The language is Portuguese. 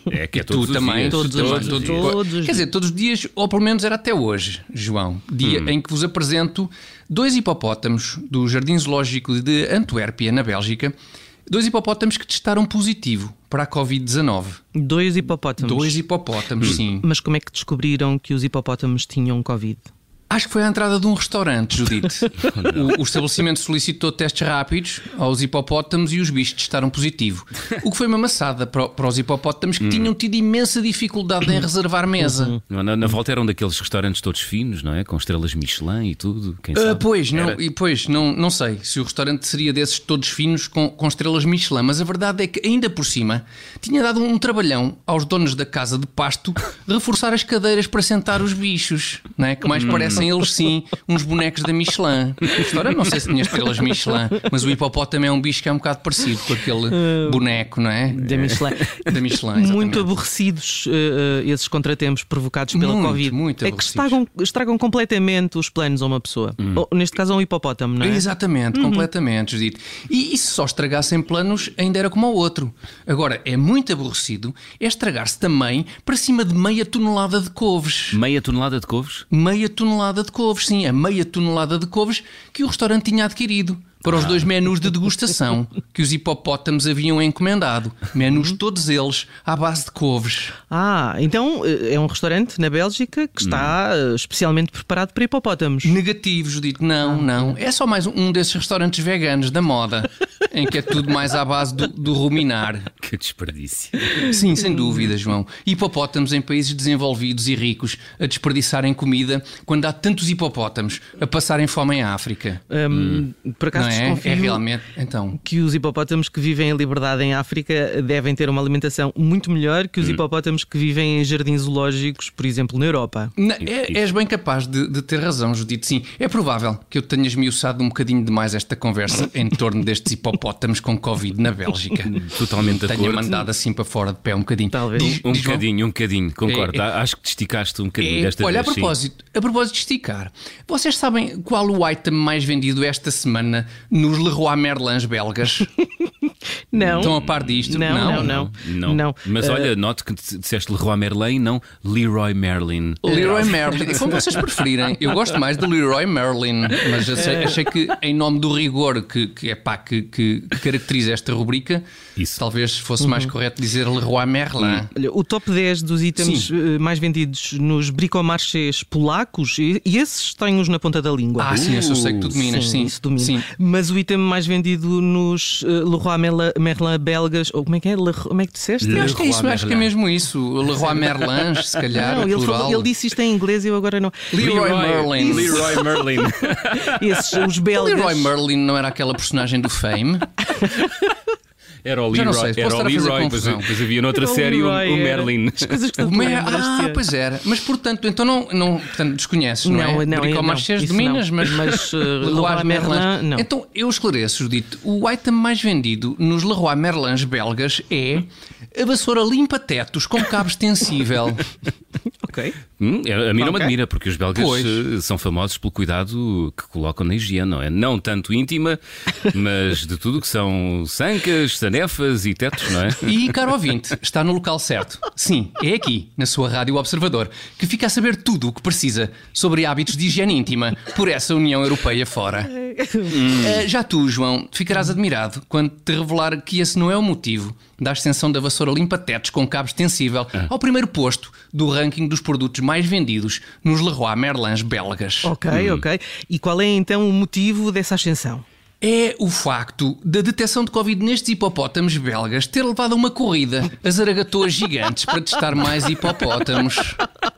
É que é E tu todos os também. dias. Todos os Todos dias. os dias. Todos os Quer dizer, todos os dias, ou pelo menos era até hoje, João, dia em que vos apresento dois hipopótamos do Jardim Zoológico de Antuérpia, na Bélgica, dois hipopótamos que testaram positivo para a Covid-19. Dois hipopótamos. Dois hipopótamos, sim. Mas como é que descobriram que os hipopótamos tinham Covid? Acho que foi à entrada de um restaurante, Judite. o, o estabelecimento solicitou testes rápidos aos hipopótamos e os bichos testaram positivo. O que foi uma maçada para, o- para os hipopótamos que tinham tido imensa dificuldade em reservar mesa. Na, na volta eram daqueles restaurantes todos finos, não é? Com estrelas Michelin e tudo. Quem Ah, sabe? pois, não, Era- e pois não, não sei se o restaurante seria desses todos finos com, com estrelas Michelin, mas a verdade é que ainda por cima tinha dado um trabalhão aos donos da casa de pasto reforçar as cadeiras para sentar os bichos, não é? que Hum. mais parecem eles sim uns bonecos da Michelin. O restaurante não sei se tinha estrelas Michelin, mas o hipopótamo é um bicho que é um bocado parecido com aquele Ah. boneco, não é? Da Michelin. Da Michelin. exatamente. Muito aborrecidos eh, eh, esses contratempos provocados pela Muito, Covid. muito é que aborrecidos. Hum. estragam, estragam completamente os planos a uma pessoa. Ou, neste caso, a um hipopótamo, não é? Exatamente, completamente, Judite. E, e se só estragassem planos, ainda era como ao outro. Agora, é muito aborrecido é estragar-se também para cima de meia tonelada de couves. Meia tonelada de couves? Meia tonelada de couves, sim, a meia tonelada de couves que o restaurante tinha adquirido para os Ah. dois menus de degustação que os hipopótamos haviam encomendado. Uhum. Menus todos eles à base de couves. Ah, então eh, é um restaurante na Bélgica Hum. que está eh, especialmente preparado para hipopótamos. Negativo, Judite. Não, Ah. não. É só mais um desses restaurantes veganos da moda, em que é tudo mais à base do- do ruminar. Que desperdício. Sim, sem dúvida, João. Hipopótamos em países desenvolvidos e ricos a desperdiçarem comida quando há tantos hipopótamos a passarem fome em África. Ahm, Hum, Por acaso não é? desconfio É realmente. Então. que os hipopótamos que vivem em liberdade em África devem ter uma alimentação muito melhor que os Hum. hipopótamos que vivem em jardins zoológicos, por exemplo, na Europa. Na- é- és bem capaz de, de ter razão, Judite. Sim, é provável que eu tenha esmiuçado um bocadinho demais esta conversa em torno destes hipopótamos com Covid na Bélgica. Totalmente de Tenha acordo. mandado assim para fora de pé um bocadinho. Talvez. Diz- Um diz, João? bocadinho, um bocadinho, concordo. É, é. Ah, Acho que te esticaste um bocadinho É, desta olha, vez. a sim. propósito, a propósito de esticar, vocês sabem qual o item mais vendido esta semana nos Leroy Merlins belgas? Não. Estão a par disto? Não, não, não. Não. Não. Mas Ah, olha, note que te- disseste Leroy Merlin, não Leroy Merlin. Leroy Merlin, como vocês preferirem. Eu gosto mais de Leroy Merlin, mas achei, achei que, em nome do rigor que, que, é pá, que, que caracteriza esta rubrica, Isso. talvez fosse mais Uhum. correto dizer Leroy Merlin. Olha, o top 10 dos itens eh, mais vendidos nos bricomarchés polacos, e, e esses têm-os na ponta da língua. Ah, sim, eu sei que tu dominas, sim. isso domino. Sim. Mas o item mais vendido nos eh, Leroy Merlin, Merlin belgas, ou como é que é? Le- como é que disseste? Le- Eu acho que é isso, Leroy acho que é Merlin. mesmo isso. Leroy Merlin, se calhar, não, ele, plural. falou- ele disse isto em inglês e eu agora não. Leroy, Merlin. Leroy Merlin. Esses, os belgas. Leroy Merlin não era aquela personagem do Fame? Era o Já não Leroy, sei, era posso o estar a fazer Leroy, depois, confusão. depois havia noutra Era o série o, Leroy, o era. Merlin. As coisas que tu O te Mer- lembraste. Ah, pois era. Mas portanto, então não, não portanto, desconheces, não, Não, é? não, eu não, Bricomarchés isso dominas, não. mas, Mas, eh, Leroy Leroy Merlin, Merlins. não. Então eu esclareço, Judito. O item mais vendido nos Leroy Merlins belgas é a vassoura limpa-tetos com cabo extensível. Ok. Hum, é- a mim não me Ok. admira, porque os belgas Pois. eh, são famosos pelo cuidado que colocam na higiene, não é? Não tanto íntima, mas de tudo o que são sancas, sanefas e tetos, não é? E, caro ouvinte, está no local certo. Sim, é aqui, na sua Rádio Observador, que fica a saber tudo o que precisa sobre hábitos de higiene íntima por essa União Europeia fora. Eh, já tu, João, ficarás admirado quando te revelar que esse não é o motivo da ascensão da vassoura limpa-tetos com cabo extensível ao primeiro posto do ranking dos produtos mais vendidos nos Leroy Merlins Oh, belgas. Ok, ok. E qual é então o motivo dessa ascensão? É o facto da detecção de Covid nestes hipopótamos belgas ter levado a uma corrida a zaragatoas gigantes para testar mais hipopótamos.